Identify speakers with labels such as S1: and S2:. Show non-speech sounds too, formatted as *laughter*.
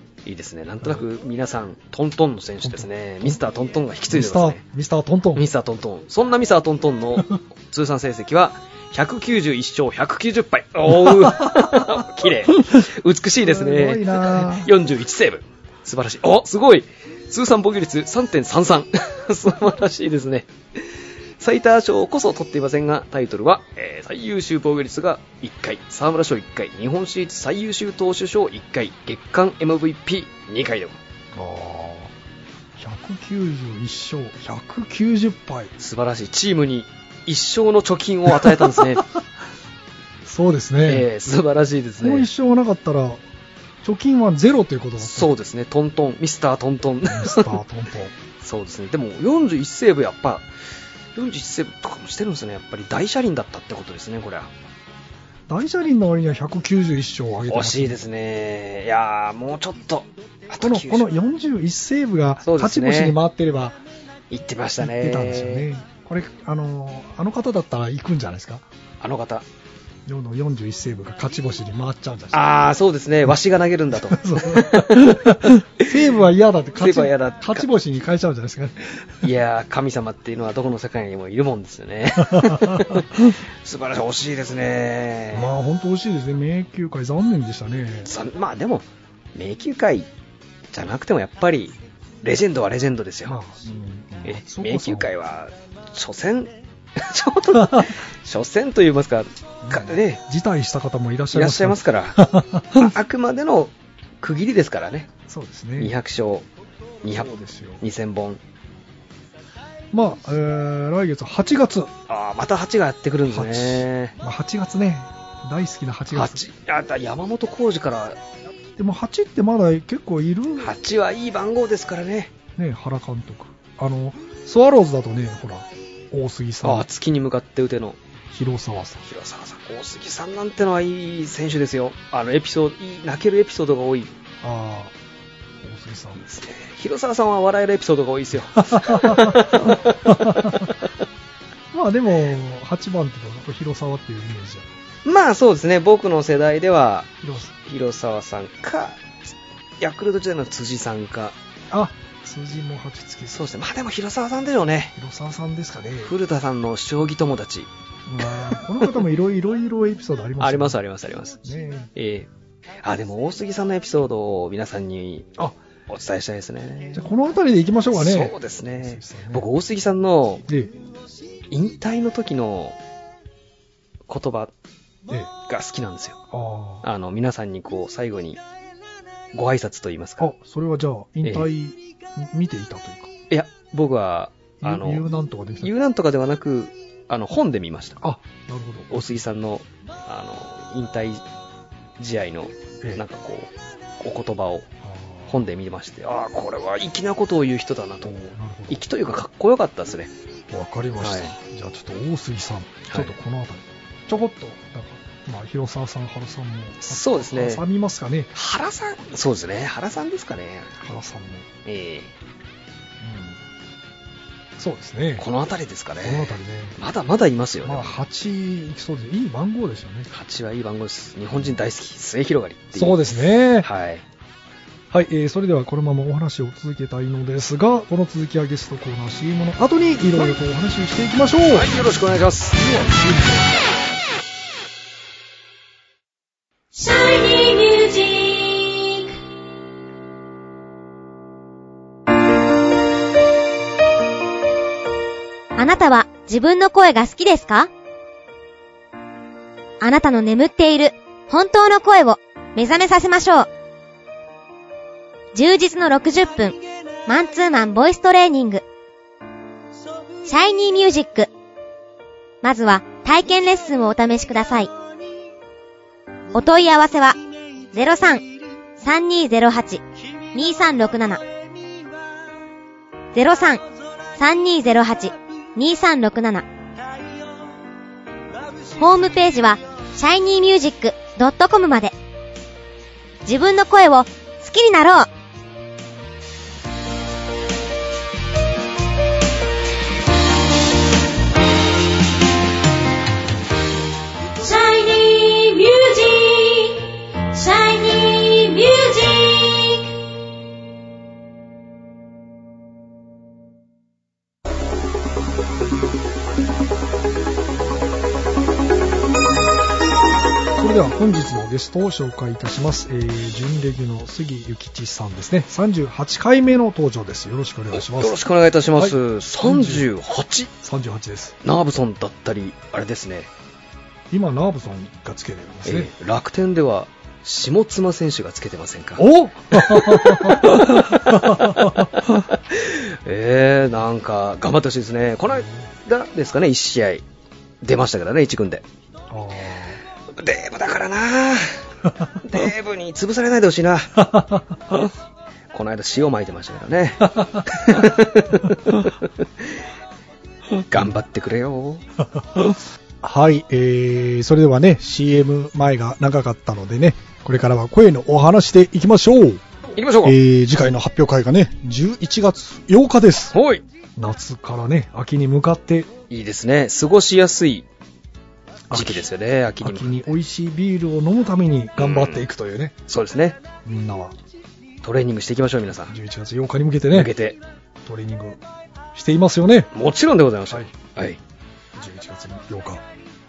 S1: いいですねなんとなく皆さん、トントンの選手ですね、ミスタートントンが引き継い
S2: ミス
S1: でます
S2: ター
S1: ね、、
S2: ミスタートントン。
S1: ミスタートントン、そんなミスタートント
S2: *laughs*
S1: ンの通算成績は191勝190敗、おー *laughs* 綺麗美しいです
S2: すごい
S1: ね、
S2: なぁ
S1: 41セーブ、素晴らしい、おすごい、通算防御率3.33、素 *laughs* 晴らしいですね。最多賞こそ取っていませんが、タイトルは、えー最優秀防御率が1回、沢村賞1回、日本シリーズ最優秀投手賞1回、月間 MVP2 回でも、
S2: ああ191勝190敗
S1: 素晴らしい、チームに一生の貯金を与えたんで
S2: *laughs*
S1: すね。
S2: そうですね、
S1: えー素晴らしいです
S2: この1
S1: ね。
S2: 勝がなかったら貯金はゼロということだった
S1: そうですね、トントン、ミスタートント *laughs* ン。
S2: ミスタートントン
S1: そうですね、でも41セーブ、やっぱ、41セーブとかもしてるんですね、やっぱり大車輪だったってことですね、これは。
S2: 大車輪の割には191勝を挙げて
S1: 惜
S2: ます
S1: しいですね。いやー、もうちょっと、あと
S2: この
S1: 9
S2: この41セーブが
S1: そうで
S2: 勝
S1: す
S2: ち
S1: ね
S2: 星に回ってれば
S1: 行ってまし
S2: 出
S1: たね。
S2: たんですよねこれあのあの方だったら行くんじゃないですか
S1: あの方。
S2: 世の41セーブが勝ち星に回っちゃうんじゃない
S1: あー、そうですね、わしが投げるん *laughs* だと。
S2: *laughs* ですかそうセーブは嫌だって勝
S1: セーブは嫌だ
S2: ち勝ち星に変えちゃうんじゃないですかね
S1: いやー、神様っていうのはどこの世界にもいるもんですよ *laughs* ね。素晴らしい、惜しいですね。
S2: まあ本当惜しいですね、迷宮界、残念でしたね。
S1: そんまあでも迷宮界じゃなくてもやっぱりレジェンドはレジェンドですよ、
S2: まあうん
S1: え
S2: 松岡
S1: 迷
S2: さん
S1: 宮界は所詮 *laughs* ちょ
S2: *laughs*
S1: っと所詮と言いますかかね
S2: 辞退した方もいらっし
S1: い
S2: ゃい
S1: ら
S2: ま
S1: っ
S2: す
S1: しゃいますからああくまでの区切りですからね
S2: *laughs* そうです
S1: 200
S2: ね、
S1: 勝
S2: そう
S1: 200
S2: ですよ
S1: 2000本
S2: まあ、えー来月8月、
S1: ああまた8がやってくるんですね
S2: まあ、8月ね、大好きな8月、
S1: 8あだ山本浩二から
S2: でも8ってまだ結構いる、
S1: 8はいい番号ですからね
S2: ね、原監督、あのスワローズだとね、ほら、大杉さ
S1: ああ
S2: ん、
S1: 月に向かって打ての
S2: 広沢さん、
S1: 広沢さん、大杉さんなんてのはいい選手ですよ、あのエピソードいい泣けるエピソードが多いで
S2: ああ、大杉さん、
S1: *laughs* すね、広沢さんは笑えるエピソードが多
S2: *laughs*
S1: いですよ、
S2: まあでも、8番っていうのはやっぱ広沢っていうイメージだ
S1: まあそうですね、僕の世代では
S2: 広沢
S1: 広沢さんか、ヤクルト時代の辻さんか、
S2: あ数字も8つき
S1: そうですね、まあでも広沢さんでしょうね、
S2: 広沢さんですかね、
S1: 古田さんの将棋友達、
S2: まあこの方もいろいろいろエピソードあります
S1: *laughs* あります、あ
S2: り
S1: ります、あります。
S2: ね
S1: ええあ、でも大杉さんのエピソードを皆さんに
S2: あ
S1: お伝えしたいですね。
S2: じゃあこの辺りでいきましょうかね
S1: そうです
S2: そう
S1: ね
S2: ですよね。
S1: 僕、大杉さんの
S2: ええ
S1: 引退の時の言葉
S2: ええ
S1: が好きなんですよ。
S2: ああ
S1: あの、皆さんにこう、最後にご挨拶と言います
S2: あ
S1: か。
S2: それはじゃあ引退
S1: え
S2: み見ていたというか
S1: いや、僕は、あ
S2: ゆゆう
S1: の、
S2: なんとかできた
S1: 言うなんとかではなく、あの、本で見ました。
S2: あなるほど
S1: 大杉さんの、あの、引退試合の
S2: ええ、
S1: なんかこう、お言葉を
S2: ああ
S1: 本で見まして、ああ、これは粋なことを言う人だなと
S2: おー。なるほど
S1: 粋というかかっこよかったですね。
S2: わかりました、
S1: は
S2: じゃあちょっと大杉さん、ちょっとこの辺り、ちょこっと、なんか、まあ、広沢さん、原さんも、
S1: そうですね
S2: 挟みますかね、
S1: 原さんそうですね。原さんですかね。
S2: 原さんも。
S1: え
S2: うん、そうですね、
S1: え
S2: こ
S1: この辺りですかね。
S2: の辺りね、
S1: まだまだいますよね。
S2: まあ、8いきそうですね、いい番号でしたね。
S1: 8はいい番号です。日本人大好き。末広がりっていう。
S2: そう
S1: で
S2: ですね。
S1: はい。
S2: はい、えーそれではこのままお話を続けたいのですが、この続きはゲストコーナー CM の後にいろいろとお話をしていきましょう。
S1: はい、よろしくお願いします。
S3: シャイニーミュージックあなたは自分の声が好きですかあなたの眠っている本当の声を目覚めさせましょう。充実の60分、マンツーマンボイストレーニング。シャイニーミュージック。まずは体験レッスンをお試しください。お問い合わせは03-3208-2367 03-3208-2367ホームページは shinymusic.com まで自分の声を好きになろうシャイニーミュージックシャイニーミュージック
S2: それでは本日のゲストを紹介いたします。えー、準レギュの杉ゆきちさんですね。38回目の登場です。よろしくお願いしま
S1: よろ
S2: す。
S1: しくお願いいたします。
S2: は
S1: 38。
S2: 38です。
S1: ナーブソンだったり、あれですね、
S2: 今、ナーブさんがつけてるんですね。
S1: えー楽天では下妻選手がつけてませんか
S2: お
S1: *laughs* えー、なんか頑張ってほしいですね、この間ですかね、1試合出ましたからね、1軍で。
S2: *laughs* あ
S1: デーブだか
S2: *laughs*
S1: らな、デーブに潰されないでほしいな、
S2: ー
S1: この間、塩まいてましたか
S2: *laughs*
S1: らね、頑張ってくれよ、
S2: *laughs* はい、えー、それではね、CM 前が長かったのでね、これからは声のお話でいきましょう。
S1: いきましょうか、
S2: えー、次回の発表会がね、11月8日です。
S1: ほい、
S2: 夏からね、秋に向かって、
S1: いいですね、過ごしやすい時期ですよね、秋に
S2: 秋に美味しいビールを飲むために頑張っていくというね、
S1: そうですね、
S2: みんなは
S1: トレーニングしていきましょう、皆さん、
S2: 11月8日に向けてね
S1: 抜、けて、
S2: トレーニングしていますよね。
S1: もちろんでございます、
S2: はい
S1: はい、
S2: 11月8日、